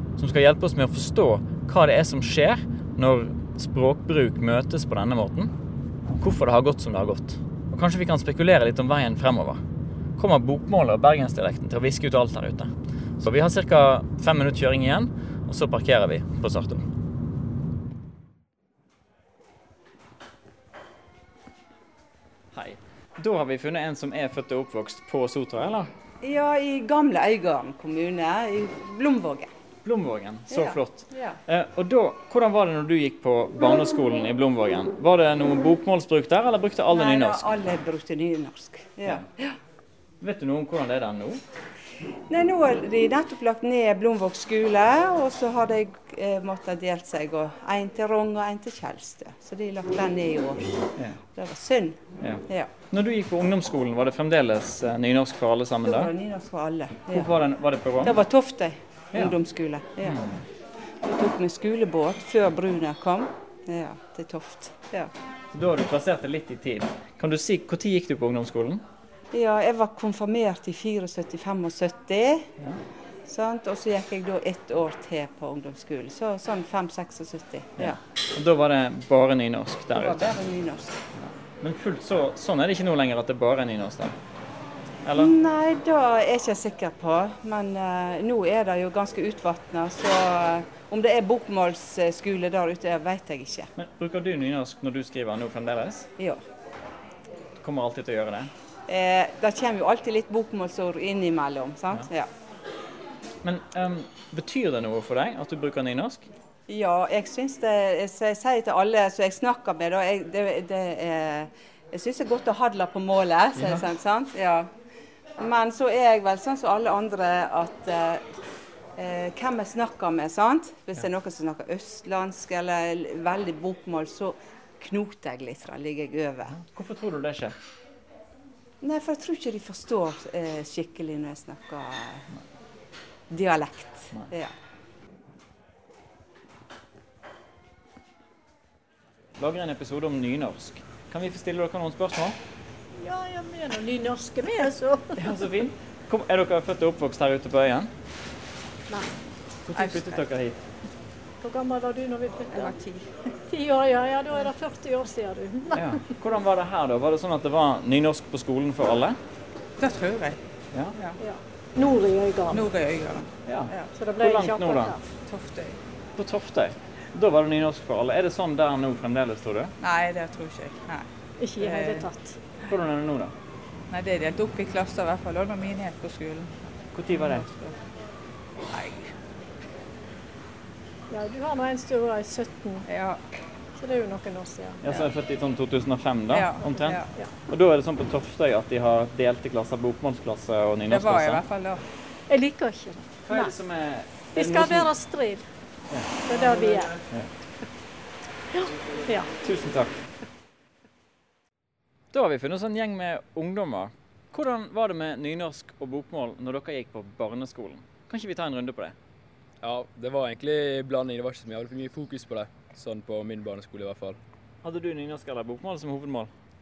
som skal hjelpe oss med å forstå hva det er som skjer når språkbruk møtes på denne måten. Hvorfor det har gått som det har gått. Og kanskje vi kan spekulere litt om veien fremover. Kommer bokmålet og bergensdialekten til å viske ut alt her ute? Så vi har ca. fem minutter kjøring igjen, og så parkerer vi på Sartor. Hei. Da har vi funnet en som er født og oppvokst på Sotra, eller? Ja, i gamle Øygarden kommune, i Blomvågen. Blomvågen, så Ja. flott. Ja. Eh, og da, Hvordan var det når du gikk på barneskolen i Blomvågen? Var det noe bokmålsbruk der, eller brukte alle Nei, nynorsk? Nei, Alle brukte nynorsk. Ja. Vet du noe om hvordan det er der nå? Nei, Nå har de nettopp lagt ned Blomvåg skole, og så har de eh, måttet delt seg. og En til Rong og en til Kjelstø. Så de lagt den ned i år. Ja. Det var synd. Ja. Ja. Når du gikk på ungdomsskolen, var det fremdeles eh, nynorsk for alle sammen Da Det var nynorsk for alle. Hvor var det, var det på gang? Det var Toftøy Ja. Ungdomsskole. Ja. Da tok vi skolebåt før bruna kom ja, til Toft. Ja. Da har du plassert det litt i tid. Kan du si, Når gikk du på ungdomsskolen? ja, jeg var konfirmert i 74-75. Ja. Og så gikk jeg da ett år til på ungdomsskolen. Så sånn 5-76. Ja. Og Da var det bare nynorsk Det der var ute. bare nynorsk. Men fullt så, sånn er det ikke nå lenger, at det bare er nynorsk der? Eller? Nei, det er jeg ikke sikker på. Men uh, nå er det jo ganske utvatna, så uh, om det er bokmålsskole der ute, vet jeg ikke. Men Bruker du nynorsk når du skriver nå fremdeles? Ja. Du kommer alltid til å gjøre det? Eh, det kommer jo alltid litt bokmålsord innimellom, sant? Ja. Men um, betyr det noe for deg at du bruker nynorsk? Ja, jeg syns det Jeg sier- til alle som jeg snakker med, da jeg, det, det er, Jeg syns det er godt å hadle på målet, jeg sånn, sant? Ja. Men så er jeg vel sånn som alle andre at eh, eh, hvem jeg snakker med, sant? Hvis det er noen som snakker østlandsk eller veldig bokmål, så knoter jeg litt, da ligger jeg over. Hvorfor tror du det skjer? Nei, for jeg tror ikke de forstår eh, skikkelig når jeg snakker eh, dialekt. Ja. Lager en episode om nynorsk. Kan vi få stille dere noen spørsmål? Ja, jeg mener nynorske med, så. Ja, så fint. Kom, er dere født og oppvokst her ute på øya? Nei. Når flyttet dere hit? Hvor gammel var du når vi Jeg var ti. Ti år, ja. ja. Da er det 40 år siden, du. Ja. Hvordan var det her, da? Var det sånn at det var nynorsk på skolen for alle? Det tror jeg. Ja. Ja. Nord i Øygarden. Nord i Øygarden. ja. Så det ble Hvor langt nå, da? Toftøy. På Toftøy. Da var det nynorsk for alle. Er det sånn der nå fremdeles, tror du? Nei, det tror ikke jeg. Nei. Ikke i hele tatt. Hvordan er det nå, da? Nei, Det er delt opp i klasser, i hvert fall. Og det var menighet på skolen. Når var det? Nei. Ja, du har nå en som var i 17, Ja. så det er jo noen år siden. Ja, så er jeg født i sånn 2005, da, ja. omtrent. Ja. Og da er det sånn på Toftøy at de har delte klasser, bokmålsklasse og Det var i hvert fall da. Jeg liker ikke det. Hva er det som er Vi er det skal være strid. Det er det vi er. Ja. ja. Tusen takk. Da har vi funnet oss en gjeng med ungdommer. Hvordan var det med nynorsk og bokmål når dere gikk på barneskolen? Kan ikke vi ta en runde på det? Ja, det var egentlig blanding. Det var ikke så mye, mye fokus på det. Sånn på min barneskole i hvert fall. Hadde du nynorsk eller bokmål som hovedmål?